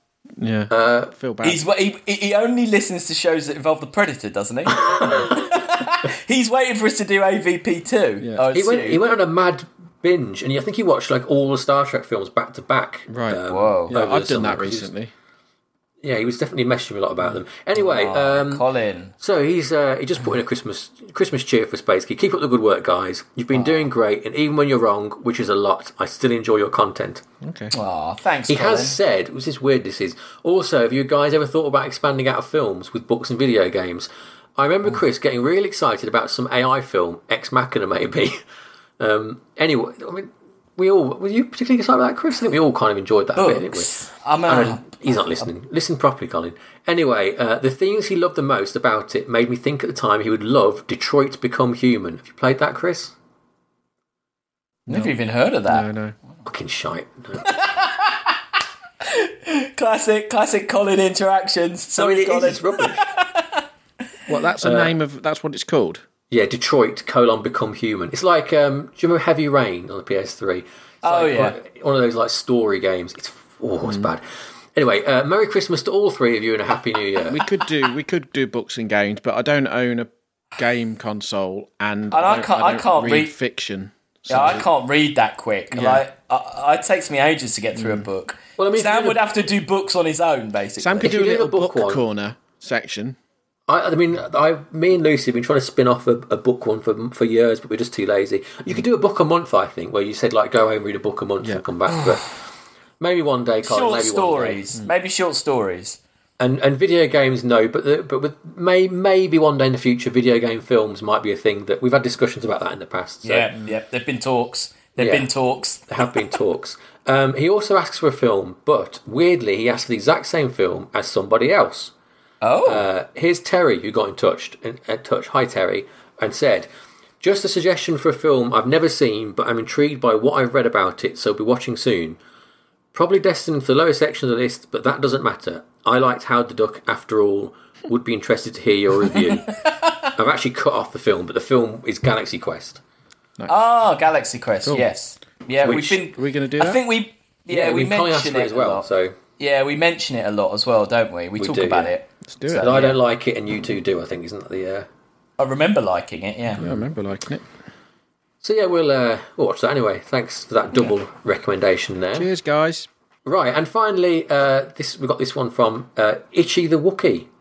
yeah, Uh, feel bad. He's he, he only listens to shows that involve the Predator, doesn't he? He's waiting for us to do AVP two. Yeah. He went. He went on a mad binge, and I think he watched like all the Star Trek films back to back. Right. Whoa. yeah, I've done that that 'cause he's- recently. Yeah, he was definitely messaging me a lot about them. Anyway, Oh, um, Colin. so he's uh, he just put in a Christmas Christmas cheer for Space Key. Keep up the good work, guys. You've been doing great, and even when you're wrong, which is a lot, I still enjoy your content. Okay. Oh, thanks, He Colin. has said, which is weird this is, also, have you guys ever thought about expanding out of films with books and video games? I remember Chris getting really excited about some AI film, Ex Machina maybe. um, anyway, I mean, we all, were you particularly excited about that, Chris? I think we all kind of enjoyed that a bit, didn't we? I'm a, he's not listening. Listen properly, Colin. Anyway, uh, the things he loved the most about it made me think at the time he would love Detroit Become Human. Have you played that, Chris? never even heard of that. No, no. Fucking shite. No. classic, classic Colin interactions. I Sorry, mean, it is, Colin. it's rubbish. Well, that's a name of. That's what it's called. Yeah, Detroit colon become human. It's like um, do you remember Heavy Rain on the PS3? It's Oh, like, yeah. like one of those like story games. It's oh, it's bad. Anyway, uh, Merry Christmas to all three of you and a Happy New Year. We could do. We could do books and games, but I don't own a game console, and, I don't- can't- I don't can't read, read- fiction. Yeah, I can't read that quick. Yeah. Like, I, it takes me ages to get through a book. Well, I mean, Sam you would have to do books on his own, basically. Sam could do a little the book book, one- corner section. I, I mean, I, me and Lucy have been trying to spin off a, a book one for for years, but we're just too lazy. You could do a book a month, I think, where you said like go home read a book a month Yeah. and come back. But maybe one day, Colin, short maybe one day. stories, maybe short stories. And and video games, no, but the, but with may maybe one day in the future, video game films might be a thing that we've had discussions about that in the past. So Yeah, yeah. There've been talks. There've Yeah. been talks. there have been talks. Um, he also asks for a film, but weirdly, he asked for the exact same film as somebody else. Oh, Uh, here's Terry who got in touch, in, in touch. Hi Terry, and said, "Just a suggestion for a film I've never seen, but I'm intrigued by what I've read about it, so I'll be watching soon. Probably destined for the lower section of the list, but that doesn't matter. I liked Howard the Duck after all. Would be interested to hear your review. I've actually cut off the film, but the film is Galaxy Quest. ah, Galaxy Quest. Yes, yeah. Which- we've been. Are we going to do I think we. Yeah, we we've Colin asked mention it it as well. So, Yeah, we mention it a lot as well, don't we? We, talk do, about yeah. it. Let's do it. So- but I don't like it, and you two do. I think isn't that the. Uh... I remember liking it. Yeah. I remember liking it. So yeah, we'll uh, we'll watch that anyway. Thanks for that double recommendation there. Cheers, guys. Right, and finally, uh, this we got this one from uh, Itchy the Wookiee